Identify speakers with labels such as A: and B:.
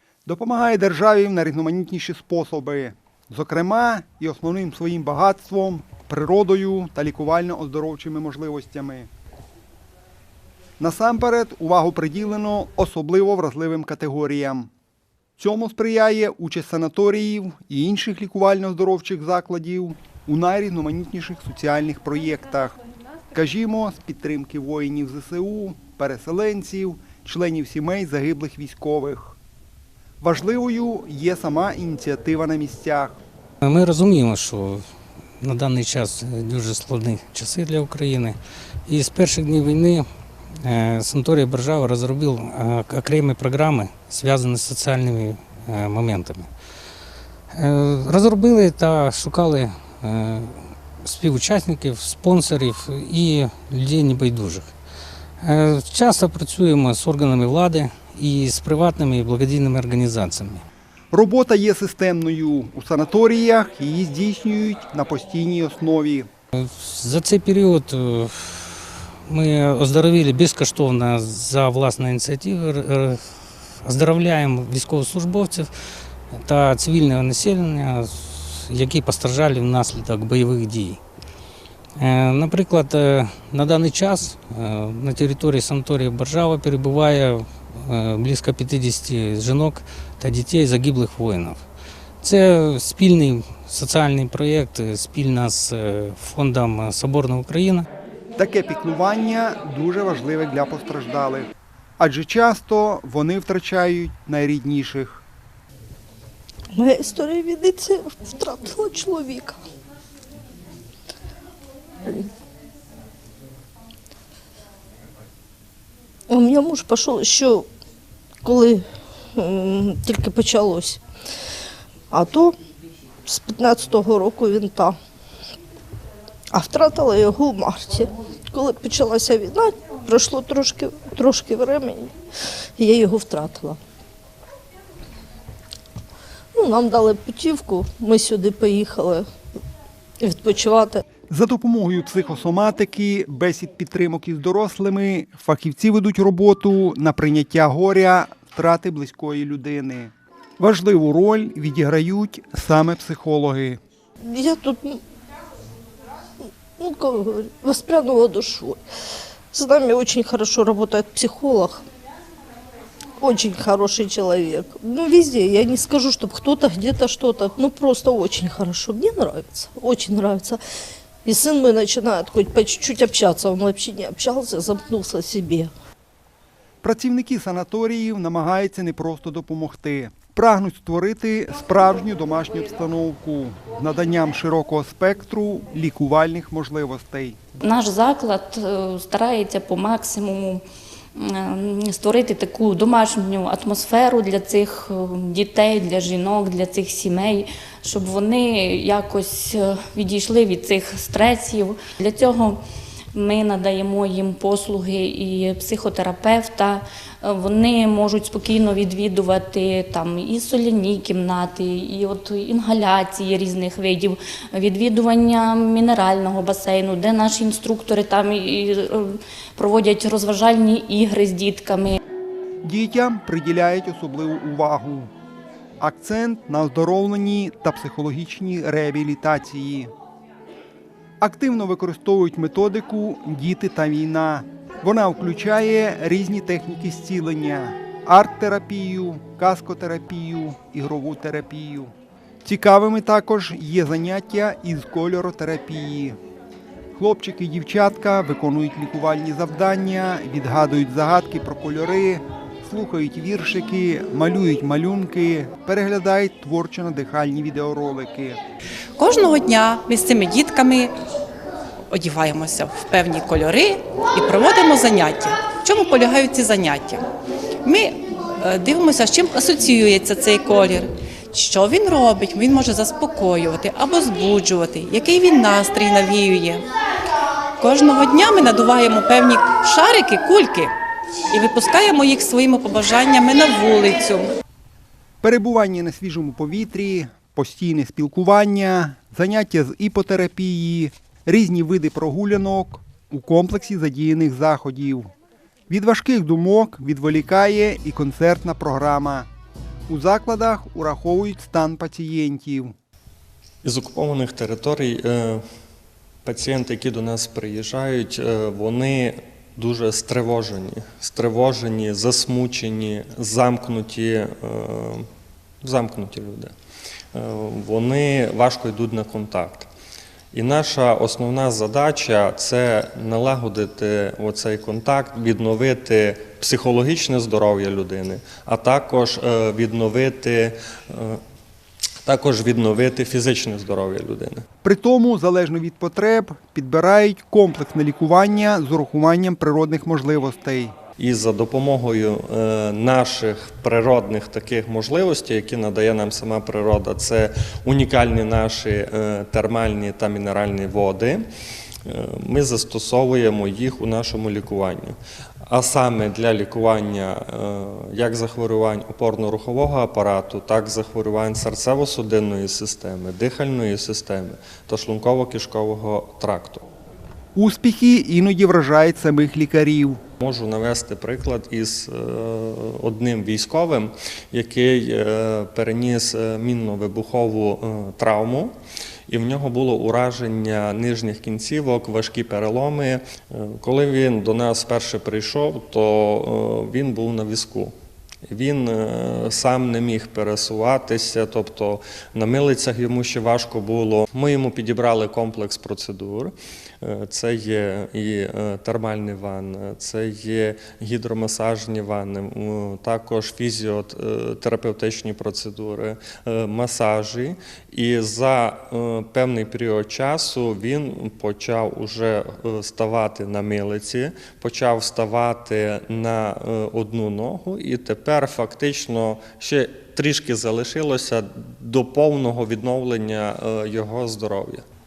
A: допомагає державі в найрізноманітніші способи, зокрема і основним своїм багатством, природою та лікувально-оздоровчими можливостями. Насамперед увагу приділено особливо вразливим категоріям. Цьому сприяє участь санаторіїв і інших лікувально-оздоровчих закладів у найрізноманітніших соціальних проєктах, скажімо, з підтримки воїнів ЗСУ, переселенців, членів сімей загиблих військових. Важливою є сама ініціатива на місцях.
B: Ми розуміємо, що на даний час дуже складні часи для України. І з перших днів війни е, санаторій Боржава розробив е, окремі програми, зв'язані з соціальними е, моментами. Розробили та шукали співучасників, спонсорів і людей небайдужих. Е, Часто працюємо з органами влади і з приватними і благодійними організаціями.
A: Робота є системною у санаторіях, її здійснюють на постійній основі.
B: За цей період е, ми оздоровили безкоштовно за власної ініціативи, е, оздоровляємо військовослужбовців та цивільне населення, які постраждали внаслідок бойових дій. Е, Наприклад, е, на даний час е, на території санаторію Боржава перебуває близько 50 жінок та дітей загиблих воїнів. Це спільний соціальний проєкт спільно з фондом Соборна Україна.
A: Таке піклування дуже важливе для постраждалих, адже часто вони втрачають найрідніших.
C: Моя історія війни втратила чоловіка. У мене муж пішов ще коли тільки почалось. А то з 15-го року він там. А втратила його в марті. Коли почалася війна, пройшло трошки, трошки времени, і я його втратила. Ну, нам дали путівку, ми сюди поїхали відпочивати.
A: За допомогою психосоматики, бесід підтримок із дорослими, фахівці ведуть роботу на прийняття горя, втрати близької людини. Важливу роль відіграють саме психологи.
C: Я тут, ну, ну воспрянула душой. С нами очень хорошо работает психолог. Очень хороший человек. Ну, везде. Я не скажу, чтобы кто-то где-то что-то. Ну, просто очень хорошо. Мне нравится. Очень нравится. И сын мой начинает хоть по чуть-чуть общаться. Он вообще не общался, замкнулся себе.
A: Працівники санаторіїв намагаються не просто допомогти, прагнуть створити справжню домашню обстановку з наданням широкого спектру лікувальних можливостей.
D: Наш заклад е, старається по максимуму створити таку домашню атмосферу для цих е, дітей, для жінок, для цих сімей, щоб вони якось е, відійшли від цих стресів. Для цього ми надаємо їм послуги і психотерапевта. Е, Вони можуть спокійно відвідувати там і соляні кімнати, і от інгаляції різних видів, відвідування мінерального басейну, де наші інструктори там і, е, проводять розважальні ігри з дітками.
A: Дітям приділяють особливу увагу. Акцент на оздоровленні та психологічній реабілітації. Активно використовують методику Діти та війна. Вона включає різні техніки зцілення: арт-терапію, каскотерапію, ігрову терапію. Цікавими також є заняття із кольоротерапії. Хлопчики і дівчатка виконують лікувальні завдання, відгадують загадки про кольори, слухають віршики, малюють малюнки, переглядають творчо-надихальні відеоролики.
E: Кожного дня ми з цими дітками одягаємося в певні кольори і проводимо заняття. В чому полягають ці заняття? Ми е, дивимося, з чим асоціюється цей колір, що він робить, він може заспокоювати або збуджувати, який він настрій навіює. Кожного дня ми надуваємо певні шарики, кульки і випускаємо їх своїми побажаннями на вулицю.
A: Перебування на свіжому повітрі, постійне спілкування, заняття з іпотерапії, різні види прогулянок у комплексі задіяних заходів. Від важких думок відволікає і концертна програма. У закладах ураховують стан пацієнтів.
F: Із окупованих територій е, пацієнти, які до нас приїжджають, е, вони дуже стривожені, стривожені, засмучені, замкнуті, е, замкнуті люди. Е, Вони важко йдуть на контакт. І наша основна задача це налагодити оцей контакт, відновити психологічне здоров'я людини, а також е, відновити, е, також відновити фізичне здоров'я людини.
A: При тому, залежно від потреб, підбирають комплексне лікування з урахуванням природних можливостей.
F: І за допомогою е, наших природних таких можливостей, які надає нам сама природа, це унікальні наші е, термальні та мінеральні води. е, Ми застосовуємо їх у нашому лікуванні. А саме для лікування як захворювань опорно-рухового апарату, так і захворювань серцево-судинної системи, дихальної системи та шлунково-кишкового тракту.
A: Успіхи іноді вражають самих лікарів.
F: Можу навести приклад із е, одним військовим, який е, переніс е, мінно-вибухову травму, і в нього було ураження нижніх кінцівок, важкі переломи. Коли він до нас вперше прийшов, то він був на візку. Він сам не міг пересуватися, тобто на милицях йому ще важко було. Ми йому підібрали комплекс процедур. Е, Це є і е, термальний ван, це є гідромасажні ванни, також фізіотерапевтичні процедури, е, масажі. І за е, певний період часу він почав уже е, ставати на милиці, почав ставати на е, одну ногу, і тепер фактично ще трішки залишилося до повного відновлення е, його здоров'я.